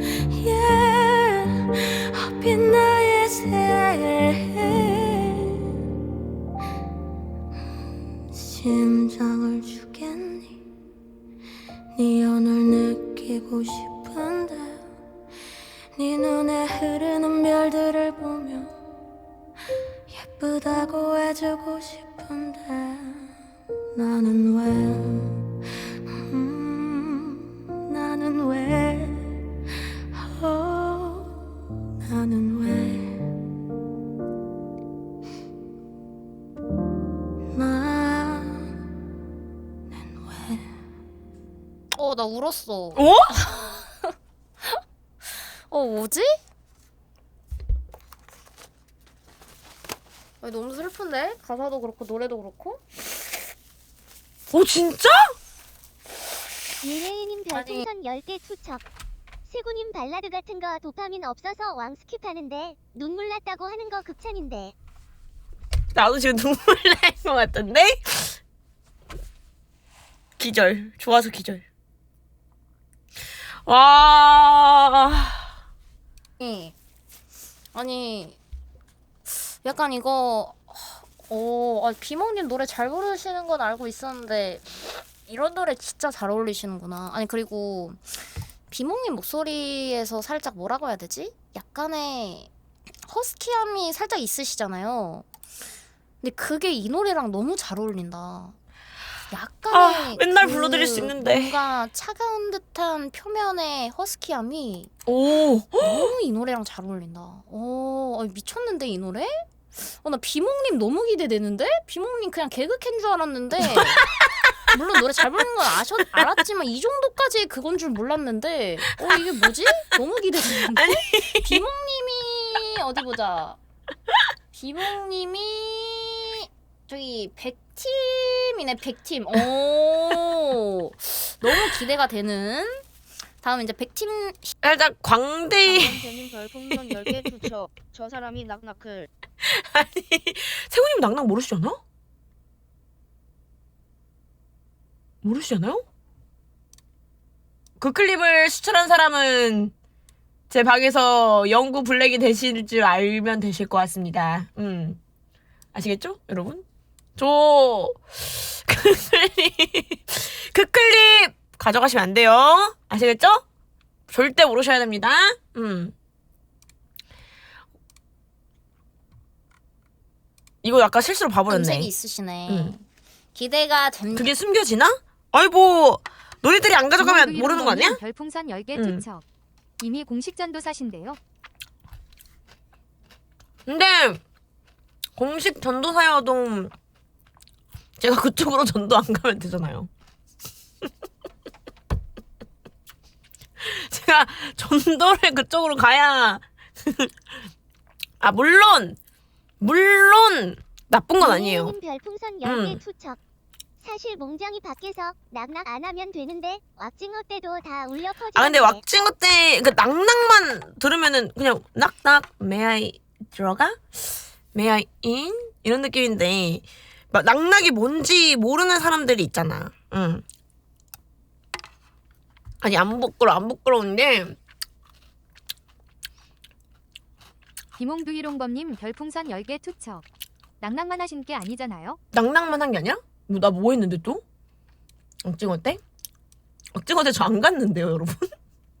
네 눈에 흐르는 별들을 보며 예쁘다고 해주고 싶은데 나는 왜 음, 나는 왜 어, 나는 왜 나는 왜 어, 나 울었어. 어? 어, 뭐지? 아, 너무 슬픈데? 가사도 그렇고 노래도 그렇고? 어 진짜? 예예님 별풍선 10개 투척. 세구님 발라드 같은 거 도파민 없어서 왕 스킵하는데 눈물 났다고 하는 거 극찬인데. 나도 지금 눈물 날 것 같던데? 기절. 좋아서 기절. 와. 아니, 약간 이거, 어, 아, 비몽님 노래 잘 부르시는 건 알고 있었는데, 이런 노래 진짜 잘 어울리시는구나. 아니, 그리고, 비몽님 목소리에서 살짝 뭐라고 해야 되지? 약간의 허스키함이 살짝 있으시잖아요. 근데 그게 이 노래랑 너무 잘 어울린다. 약간의 아, 맨날 그 불러드릴 수 있는데. 뭔가 차가운 듯한 표면의 허스키함이 오. 너무 이 노래랑 잘 어울린다. 어, 아니, 미쳤는데 이 노래? 어, 나 비몽님 너무 기대되는데? 비몽님 그냥 개그캔 줄 알았는데. 물론 노래 잘 부르는 건 아셨, 알았지만 이 정도까지 그건 줄 몰랐는데. 어, 이게 뭐지? 너무 기대되는데? 비몽님이 어디 보자. 비몽님이 저기 백팀이네 백팀. 오, 너무 기대가 되는. 다음 이제 백팀 살짝 광대 대님 별풍선 10개 추쳐. 저 사람이 낙낙클. 아니 세훈님 낭낭 모르시지 않아? 모르시지 않아요? 그 클립을 추천한 사람은 제 방에서 영구 블랙이 되실 줄 알면 되실 것 같습니다. 음. 아시겠죠? 여러분? 저, 그 클립, 그 클립 가져가시면 안 돼요. 아시겠죠? 절대 모르셔야 됩니다. 음. 이거 아까 실수로 봐버렸네. 음색이 있으시네. 응. 기대가 됩니다. 그게 숨겨지나? 아이 뭐 너희들이 안 가져가면 모르는 거 아니야? 별풍선 10개 응. 투척. 이미 공식 전도사신데요. 근데 공식 전도사여도 제가 그쪽으로 전도 안 가면 되잖아요. 제가 전도를 그쪽으로 가야 아 물론 물론 나쁜 건 아니에요. 이혜님 별풍선 10개 음. 투척. 사실 몽장이 밖에서 낙낙 안 하면 되는데 왁징어 때도 다 울려 퍼지는데 아 근데 왁징어 때 그 낙낙만 들으면은 그냥 낙낙 may I 들어가? may I in? 이런 느낌인데 막 낙낙이 뭔지 모르는 사람들이 있잖아. 응. 아니 안 부끄러 안 부끄러운데 비몽두이롱범님 별풍선 10개 투척. 낭낭만 하신 게 아니잖아요. 낙낙만 한 게 아니야? 뭐 나 뭐 했는데 또? 왁징어 때? 왁징어 때 저 안 갔는데요, 여러분.